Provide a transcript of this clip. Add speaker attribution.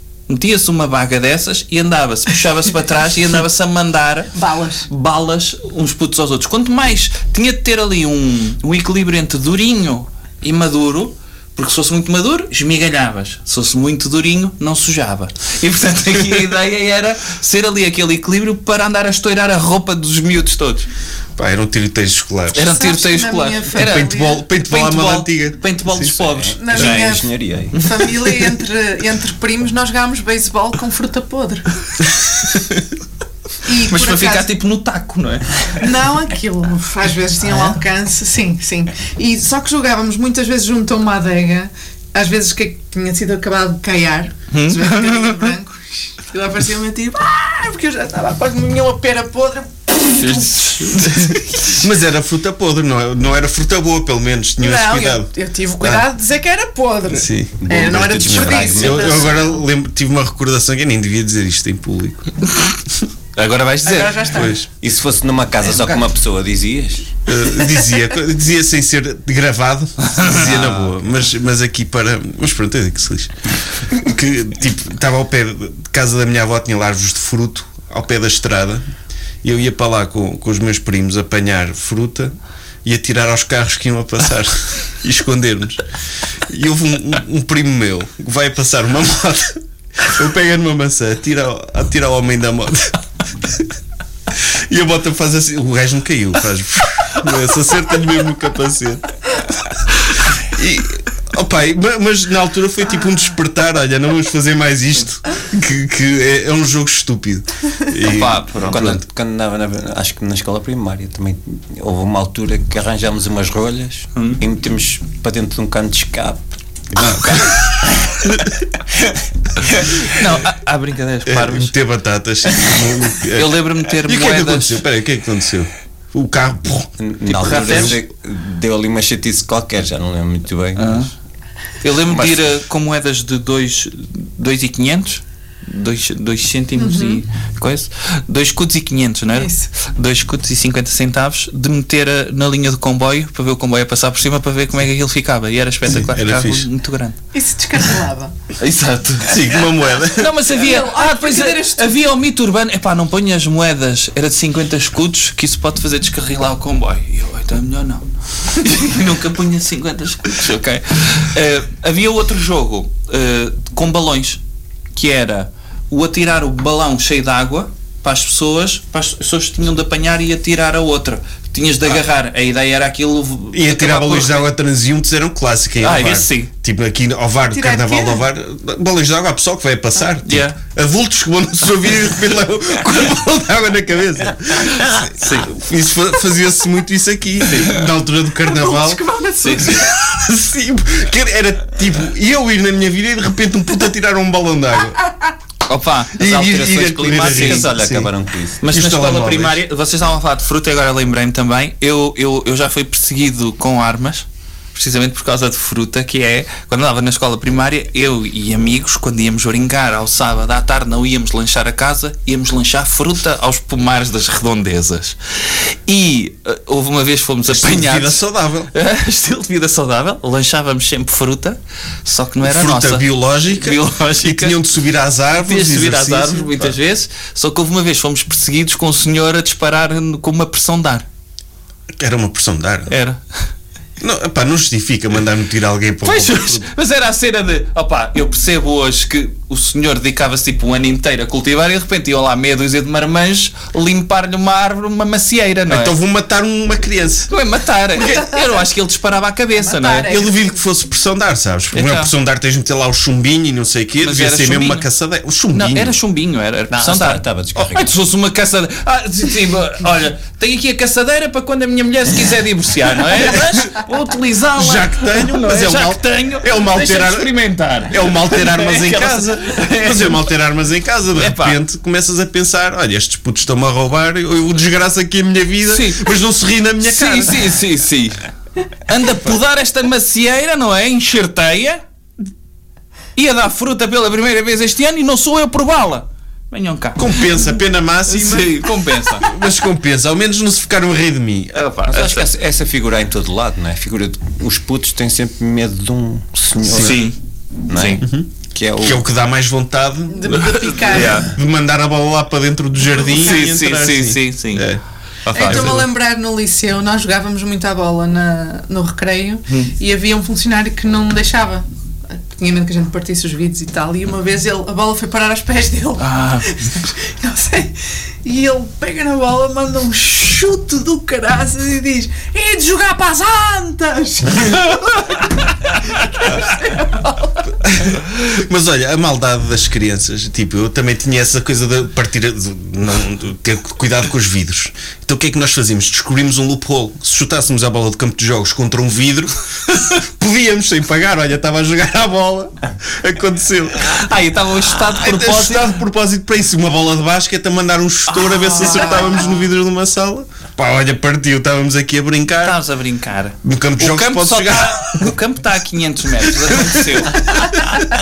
Speaker 1: Metia-se uma baga dessas e andava-se, puxava-se para trás e andava-se a mandar
Speaker 2: Balas.
Speaker 1: balas uns putos aos outros. Quanto mais tinha de ter ali um, um equilíbrio entre durinho e maduro, porque se fosse muito maduro, esmigalhavas. Se fosse muito durinho, não sujava. E portanto aqui a ideia era ser ali aquele equilíbrio para andar a estourar a roupa dos miúdos todos. um
Speaker 3: Pá, um eram tiroteios escolares.
Speaker 1: Eram
Speaker 2: Sabes que
Speaker 1: tiroteios
Speaker 2: na
Speaker 1: escolares.
Speaker 2: minha família-
Speaker 3: Paintball, paintball, à moda antiga.
Speaker 1: paintball dos
Speaker 3: Sim, sim.
Speaker 1: pobres.
Speaker 2: Na
Speaker 4: Já é
Speaker 2: minha
Speaker 4: engenharia aí.
Speaker 2: família, entre, entre primos, nós jogámos beisebol com fruta podre. E,
Speaker 1: Mas
Speaker 2: por
Speaker 1: para ficar
Speaker 2: acaso,
Speaker 1: tipo no taco, não é?
Speaker 2: Não aquilo, às vezes
Speaker 3: Ah,
Speaker 2: tinha um
Speaker 3: é?
Speaker 2: alcance, sim, sim. E só que jogávamos muitas vezes junto a uma adega, às vezes que tinha sido acabado de caiar,
Speaker 3: Hum?
Speaker 2: se vê um bocadinho branco, e lá parecia me tipo, ah, porque eu já estava quase com a minha pera podre.
Speaker 3: Mas era fruta podre, não, é- não era fruta boa, pelo menos. Tinham esse
Speaker 2: Não,
Speaker 3: cuidado. Ah.
Speaker 2: eu, eu tive o cuidado de dizer que era podre.
Speaker 3: Sim.
Speaker 2: É, não
Speaker 4: Bom,
Speaker 2: era
Speaker 4: mas tu
Speaker 2: desperdício.
Speaker 3: Eu, eu
Speaker 2: mas-
Speaker 3: agora lembro, tive uma recordação que eu nem devia dizer isto em público.
Speaker 1: Agora vais dizer.
Speaker 2: Agora já está.
Speaker 3: Pois.
Speaker 4: E se fosse numa casa só com uma pessoa, dizias?
Speaker 3: Uh, dizia, dizia sem ser gravado, dizia na boa, mas, mas aqui para. Mas pronto, é que se lixe. Que tipo, estava ao pé de casa da minha avó, tinha larvos de fruto, ao pé da estrada, e eu ia para lá com, com os meus primos apanhar fruta e atirar aos carros que iam a passar e esconder-nos. E houve um, um- um primo meu que vai passar uma moto, eu pego numa maçã, atira, ao- atira ao homem da moto. E a bota faz assim, o gajo não caiu, faz. Mas acerta-lhe mesmo o capacete. E. Oh pai, ma- mas na altura foi tipo um despertar, olha, não vamos fazer mais isto, que, que é, é um jogo estúpido. E,
Speaker 1: Opa, pronto.
Speaker 4: Quando, quando andava na, acho que na escola primária também houve uma altura que arranjámos umas rolhas e metemos para dentro de um cano de escape.
Speaker 1: Não, há, há brincadeiras
Speaker 3: é,
Speaker 1: parvas.
Speaker 3: meter batatas.
Speaker 1: Eu lembro-me de ter
Speaker 3: E o que é que
Speaker 1: moedas-
Speaker 3: aconteceu? Espera aí, o que é que aconteceu? O carro. pum,
Speaker 4: na altura
Speaker 1: ratéis?
Speaker 4: deu, deu ali uma chatice qualquer, já não lembro muito bem. mas-
Speaker 1: Eu lembro
Speaker 4: Mas-
Speaker 1: de ir eh, com moedas de 2,500. 2 cêntimos e coisa 2 escudos e 500, não era?
Speaker 2: Isso.
Speaker 1: 2 escudos e 50 centavos de meter eh, na linha do comboio para ver o comboio a passar por cima para ver como é que aquilo ficava e era espetacular,
Speaker 3: Sim, era
Speaker 1: ficava
Speaker 3: fixe.
Speaker 1: muito grande.
Speaker 2: E se descarregava.
Speaker 1: Exato.
Speaker 3: Sim, uma moeda.
Speaker 1: Não, mas havia, ah, pois
Speaker 2: brincadeira
Speaker 1: é, havia o mito urbano, epá, não ponho as moedas, era de 50 escudos que isso pode fazer descarrilar o comboio. E eu, então é melhor não. Nunca punha 50 escudos, ok? Eh, havia outro jogo eh, com balões, que era o atirar o balão cheio de água para as pessoas, para as pessoas tinham de apanhar e atirar a outra. Tinhas de agarrar, a ideia era aquilo.
Speaker 3: Ah. E atirar
Speaker 1: acabar por-
Speaker 3: balões de água transiuntes era um clássico em
Speaker 1: Ah,
Speaker 3: Ovar.
Speaker 1: esse sim.
Speaker 3: Tipo aqui ao VAR, do
Speaker 2: Tirar
Speaker 3: Carnaval
Speaker 2: quê?
Speaker 3: do VAR, balões de água, há pessoal que vai a passar. tipo,
Speaker 1: Ah, yeah.
Speaker 3: Adultos que vão na sua vida e de repente levam com um balão de água na cabeça. Sim. Isso fa- Fazia-se muito isso aqui, na altura do Carnaval.
Speaker 1: Sim, sim.
Speaker 3: Sim, que era- era tipo eu ir na minha vida e de repente um puto a tirar um balão de água.
Speaker 1: Opa, as
Speaker 3: E- e- e
Speaker 1: alterações
Speaker 3: a colher a
Speaker 1: climáticas,
Speaker 3: rir.
Speaker 1: olha,
Speaker 4: Olha,
Speaker 3: Sim.
Speaker 4: acabaram com isso.
Speaker 1: Mas
Speaker 3: E
Speaker 1: na
Speaker 3: os
Speaker 1: escola
Speaker 3: telemóveis?
Speaker 1: primária, vocês estavam a falar de fruta e agora lembrei-me também. Eu, eu, eu já fui perseguido com armas, precisamente por causa de fruta, que é quando andava na escola primária, eu e amigos, quando íamos brincar ao sábado à tarde, não íamos lanchar a casa, íamos lanchar fruta aos pomares das redondezas. E eh, houve uma vez que fomos
Speaker 3: é Vida
Speaker 1: apanhados.
Speaker 3: saudável.
Speaker 1: Estilo de vida saudável, lanchávamos sempre fruta, só que não era
Speaker 3: Fruta
Speaker 1: nossa.
Speaker 3: biológica,
Speaker 1: Biológica.
Speaker 3: E tinham de subir às árvores.
Speaker 1: Devias subir às
Speaker 3: exercício.
Speaker 1: árvores muitas vezes, só que houve uma vez fomos perseguidos com o senhor a disparar no- com uma pressão de ar.
Speaker 3: Era uma pressão de ar.
Speaker 1: Era.
Speaker 3: Não, epá, não justifica mandar-me tirar alguém para o
Speaker 1: Pois, mas, mas era a cena de opá, eu percebo hoje que o senhor dedicava-se tipo o ano inteiro a cultivar e de repente iam lá meia dúzia de marmãs limpar-lhe uma árvore, uma macieira, não é?
Speaker 3: Então vou matar uma criança.
Speaker 1: Não é matar. Eu não acho que ele disparava a cabeça, não
Speaker 2: Matar,
Speaker 1: é?
Speaker 2: é.
Speaker 3: Eu duvido que fosse pressão de ar, sabes? Porque
Speaker 1: Então.
Speaker 3: na pressão de ar tens de meter lá o chumbinho e não sei o quê,
Speaker 1: Mas
Speaker 3: devia
Speaker 1: era
Speaker 3: ser mesmo
Speaker 1: chumbinho.
Speaker 3: uma caçadeira. O
Speaker 1: Não,
Speaker 3: chumbinho. tá,
Speaker 1: era chumbinho, era, era pressão de
Speaker 4: estava-
Speaker 1: ar.
Speaker 4: estava descarregado.
Speaker 1: Ai, tu fosse uma caçadeira. Ah, tipo, olha, tenho aqui a caçadeira para quando a minha mulher se quiser divorciar, não é? Mas vou utilizá-la.
Speaker 3: Já que tenho,
Speaker 1: não é?
Speaker 3: mas é
Speaker 1: já
Speaker 3: uma-
Speaker 1: que tenho,
Speaker 3: é uma
Speaker 1: deixa-me
Speaker 3: alterar-
Speaker 1: experimentar.
Speaker 3: É o mal ter armas em
Speaker 1: Aquela-
Speaker 3: casa. Mas é o mal ter armas em casa. De
Speaker 1: Epá.
Speaker 3: repente começas a pensar: olha, estes putos estão-me a roubar, eu eu desgraço aqui é a minha vida,
Speaker 1: Sim.
Speaker 3: mas não se ri na minha cara.
Speaker 1: Sim, sim, sim, sim. Anda a podar esta macieira, não é? Enxerteia. Ia dar fruta pela primeira vez este ano e não sou eu por bala. Venham cá.
Speaker 3: Compensa, pena máxima,
Speaker 1: Sim, compensa.
Speaker 3: mas compensa. Ao menos não se ficaram a rir de mim.
Speaker 1: Epá,
Speaker 4: Mas acho que essa, essa figura há em todo lado, não é? A figura de- os putos têm sempre medo de um senhor.
Speaker 1: Sim.
Speaker 4: Não é? Que é o.
Speaker 3: Que é o que dá mais vontade
Speaker 2: De, de picar.
Speaker 3: de mandar a bola lá para dentro do jardim.
Speaker 1: É. Sim,
Speaker 3: e
Speaker 1: sim,
Speaker 3: entrar
Speaker 1: sim,
Speaker 3: assim.
Speaker 1: sim, sim. Ah,
Speaker 3: É.
Speaker 2: Eu
Speaker 1: Então
Speaker 2: Estou-me a lembrar no liceu, nós jogávamos muito à bola na- no recreio e havia um funcionário que não me deixava. Tinha medo que a gente partisse os vidros e tal. E uma vez ele, a bola foi parar aos pés dele.
Speaker 1: Ah,
Speaker 2: Não sei. E ele pega na bola, manda um chute do caraças e diz: É de jogar para as antas!
Speaker 3: Mas olha, a maldade das crianças, tipo, eu também tinha essa coisa de partir, a- de não- de ter cuidado com os vidros. Então o que é que nós fazíamos? Descobrimos um loophole. Se chutássemos a bola de campo de jogos contra um vidro, podíamos sem pagar. Olha, estava a jogar a bola, aconteceu.
Speaker 1: ah eu estava excitado de
Speaker 3: Então,
Speaker 1: propósito.
Speaker 3: chutado de propósito para isso, uma bola de basquete a mandar um chutor a ver
Speaker 1: Ah.
Speaker 3: se acertávamos no vidro de uma sala. Pá, olha, partiu, estávamos aqui a brincar.
Speaker 1: Estavas a brincar.
Speaker 3: No campo de
Speaker 1: Tá. O
Speaker 3: jogos
Speaker 1: campo,
Speaker 3: pode
Speaker 1: só
Speaker 3: jogar.
Speaker 1: tá, o campo está a 500 metros, aconteceu.